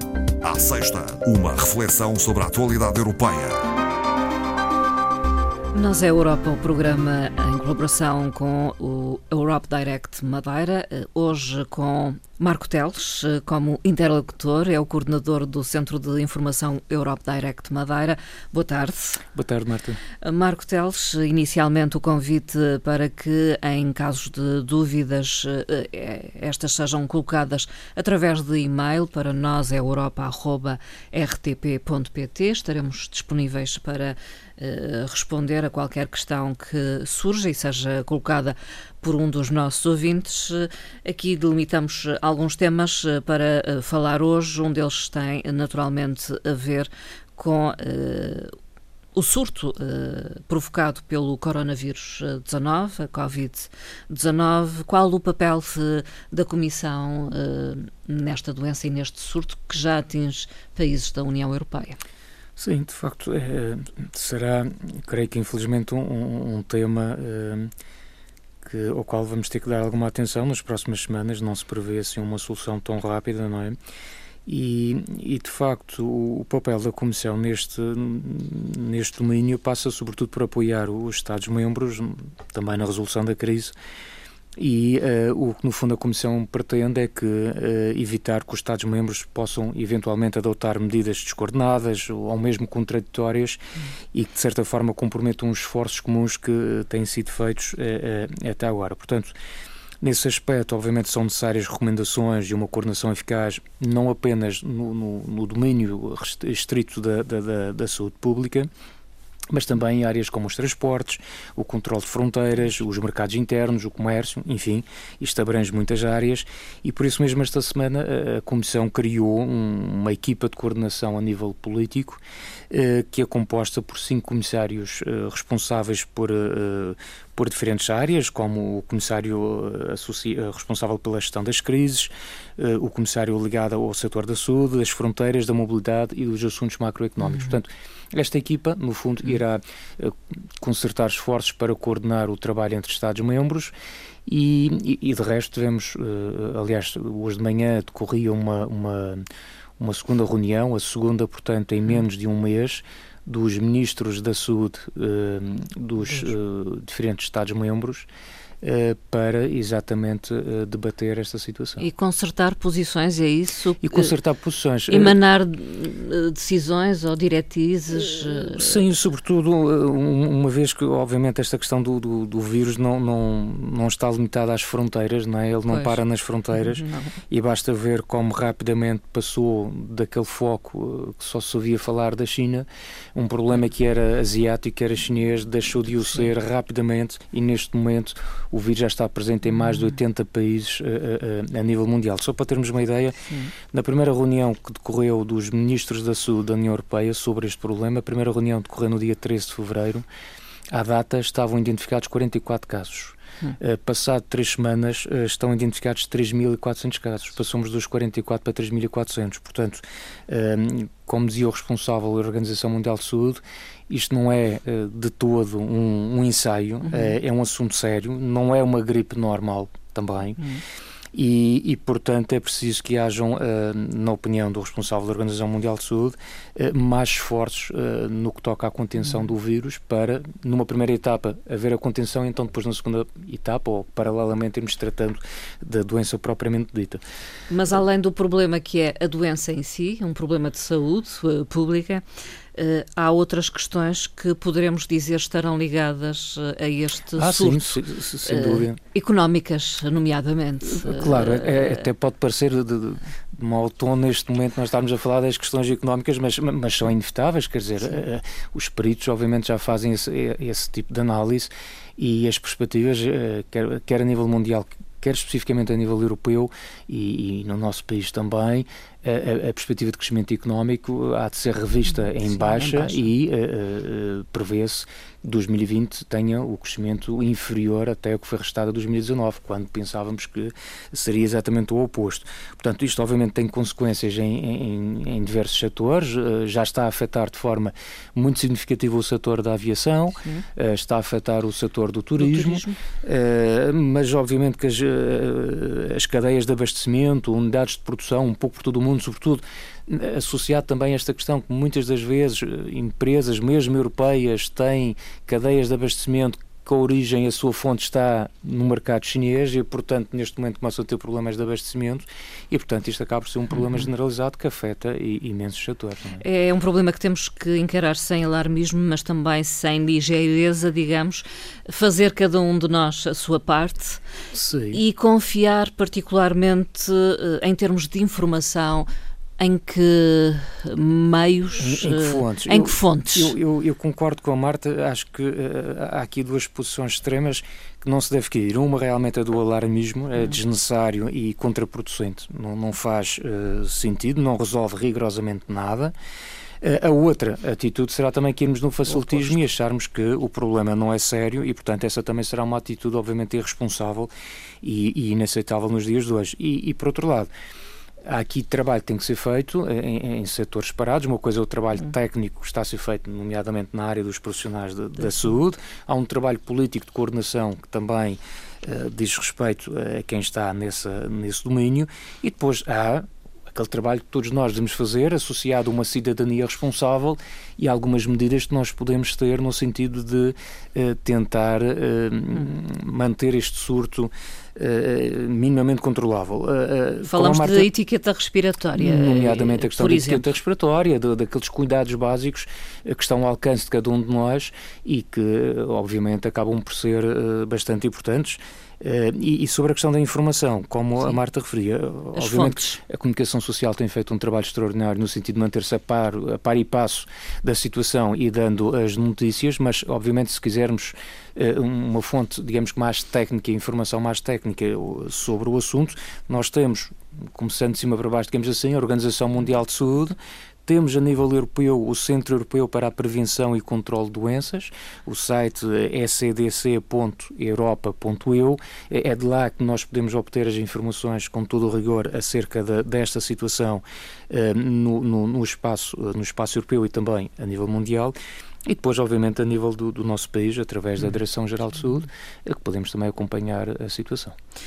À sexta, uma reflexão sobre a atualidade europeia. Nós é Europa, o programa em colaboração com o Europe Direct Madeira, eh, hoje com Marco Teles eh, como interlocutor, é o coordenador do Centro de Informação Europe Direct Madeira. Boa tarde. Boa tarde, Marta. Eh, Marco Teles, inicialmente o convite para que, em casos de dúvidas, estas sejam colocadas através de e-mail para nós, é europa.rtp.pt. Estaremos disponíveis para responder a qualquer questão que surja e seja colocada por um dos nossos ouvintes. Aqui delimitamos alguns temas eh, para eh, falar hoje. Um deles tem naturalmente a ver com o surto provocado pelo coronavírus 19, a Covid-19. Qual o papel da Comissão nesta doença e neste surto que já atinge países da União Europeia? Sim, de facto, é, será, creio que infelizmente, um, um tema é, que, ao qual vamos ter que dar alguma atenção nas próximas semanas. Não se prevê assim uma solução tão rápida, não é? E, e, de facto o, papel da Comissão neste, neste domínio passa sobretudo por apoiar os Estados-membros também na resolução da crise e uh, o que, no fundo, a Comissão pretende é que uh, evitar que os Estados-membros possam eventualmente adotar medidas descoordenadas ou mesmo contraditórias uhum. e que, de certa forma, comprometam os esforços comuns que uh, têm sido feitos até agora. Portanto, nesse aspecto, obviamente, são necessárias recomendações e uma coordenação eficaz, não apenas no, no, no domínio restrito da, da, da, da saúde pública, mas também áreas como os transportes, o controle de fronteiras, os mercados internos, o comércio, enfim, isto abrange muitas áreas e por isso mesmo esta semana a Comissão criou um, uma equipa de coordenação a nível político eh, que é composta por cinco comissários eh, responsáveis por, eh, por diferentes áreas, como o comissário responsável pela gestão das crises, o comissário ligado ao setor da saúde, das fronteiras, da mobilidade e dos assuntos macroeconómicos. Uhum. Portanto, esta equipa, no fundo, irá concertar esforços para coordenar o trabalho entre Estados-membros e, e, de resto, devemos, aliás, hoje de manhã decorria uma, uma uma segunda reunião, a segunda, portanto, em menos de um mês, dos ministros da saúde uh, dos diferentes Estados-membros eh, para exatamente debater esta situação. E consertar posições, é isso? E consertar posições. Emanar decisões ou diretrizes? Sim, sobretudo, uma vez que, obviamente, esta questão do, do, do, vírus não, não, não está limitada às fronteiras, não é? ele não pois. para nas fronteiras não. e basta ver como rapidamente passou daquele foco que só se ouvia falar da China, um problema que era asiático, que era chinês, deixou de o ser rapidamente e neste momento o vírus já está presente em mais de 80 países a, eh, a, eh, a nível mundial. Só para termos uma ideia, Sim. na primeira reunião que decorreu dos ministros da saúde da União Europeia sobre este problema, a primeira reunião decorreu no dia 13 de fevereiro, à data estavam identificados 44 casos. Hum. Uh, passado três semanas, uh, estão identificados 3.400 casos. Passamos dos 44 para 3.400. Portanto, uh, como dizia o responsável da Organização Mundial de Saúde, isto não é de todo um, um ensaio, uhum. é um assunto sério, não é uma gripe normal também. Uhum. E, e, portanto, é preciso que hajam, uh, na opinião do responsável da Organização Mundial de Saúde, uh, mais esforços uh, no que toca à contenção do vírus para, numa primeira etapa, haver a contenção e então depois na segunda etapa, ou paralelamente, irmos tratando da doença propriamente dita. Mas além do problema que é a doença em si, um problema de saúde pública, há outras questões que poderemos dizer estarão ligadas uh, a este ah, surto. Sim, sem dúvida. Uh, económicas, nomeadamente. Claro, é, até pode parecer de, de mau tom neste momento nós estarmos a falar das questões económicas, mas, mas são inevitáveis, quer dizer, os peritos obviamente já fazem esse, esse, tipo de análise e as perspectivas, quer, quer a nível mundial, quer especificamente a nível europeu e, e no nosso país também, a, a, perspectiva de crescimento económico há de ser revista em, baixa, em baixa e uh, uh, prevê-se 2020 tenha o crescimento inferior até o que foi restado a 2019, quando pensávamos que seria exatamente o oposto. Portanto, isto obviamente tem consequências em, em, em diversos setores, uh, já está a afetar de forma muito significativa o setor da aviação, está a afetar o setor do turismo, do turismo. Mas obviamente que as, as cadeias de abastecimento, unidades de produção, um pouco por todo o mundo, sobretudo associado também a esta questão que muitas das vezes empresas, mesmo europeias, têm cadeias de abastecimento que a origem, a sua fonte está no mercado chinês e, portanto, neste momento começam a ter problemas de abastecimento e, portanto, isto acaba por ser um problema uhum. generalizado que afeta imensos setores. É? é? um problema que temos que encarar sem alarmismo, mas também sem ligeireza, digamos, fazer cada um de nós a sua parte Sim. e confiar particularmente eh, em termos de informação em que meios, em, que fontes? Em que fontes? Eu, eu, eu, concordo com a Marta, acho que uh, há aqui duas posições extremas que não se deve cair. Uma realmente é do alarmismo, é hum. desnecessário e contraproducente, não, não faz uh, sentido, não resolve rigorosamente nada. A outra atitude será também que irmos no facilitismo e acharmos que o problema não é sério e, portanto, essa também será uma atitude, obviamente, irresponsável e, e inaceitável nos dias de hoje. E, e por outro lado, Há aqui trabalho que tem que ser feito em, em setores separados. Uma coisa é o trabalho hum. técnico que está a ser feito, nomeadamente na área dos profissionais de, da saúde. Há um trabalho político de coordenação que também uh, diz respeito a quem está nessa, nesse domínio. E depois há aquele trabalho que todos nós devemos fazer, associado a uma cidadania responsável e algumas medidas que nós podemos ter no sentido de uh, tentar uh, manter este surto uh, minimamente controlável. Falamos Marta, de etiqueta respiratória. Nomeadamente a questão da etiqueta respiratória, de, daqueles cuidados básicos que estão ao alcance de cada um de nós e que, obviamente, acabam por ser bastante importantes. Uh, e, e, sobre a questão da informação, como Sim. a Marta referia, As obviamente fontes. a comunicação social tem feito um trabalho extraordinário no sentido de manter-se a par, a par e passo da situação e dando as notícias, mas obviamente se quisermos uh, uma fonte, digamos que mais técnica, informação mais técnica sobre o assunto, nós temos, começando de cima para baixo, digamos assim, a Organização Mundial de Saúde, temos a nível europeu o Centro Europeu para a Prevenção e Controlo de Doenças, o site ecdc.europa.eu. É de lá que nós podemos obter as informações com todo o rigor acerca de, desta situação uh, no, no, no, espaço, no espaço europeu e também a nível mundial. E depois, obviamente, a nível do, do nosso país, através da. Direção-Geral de Saúde, é que podemos também acompanhar a situação.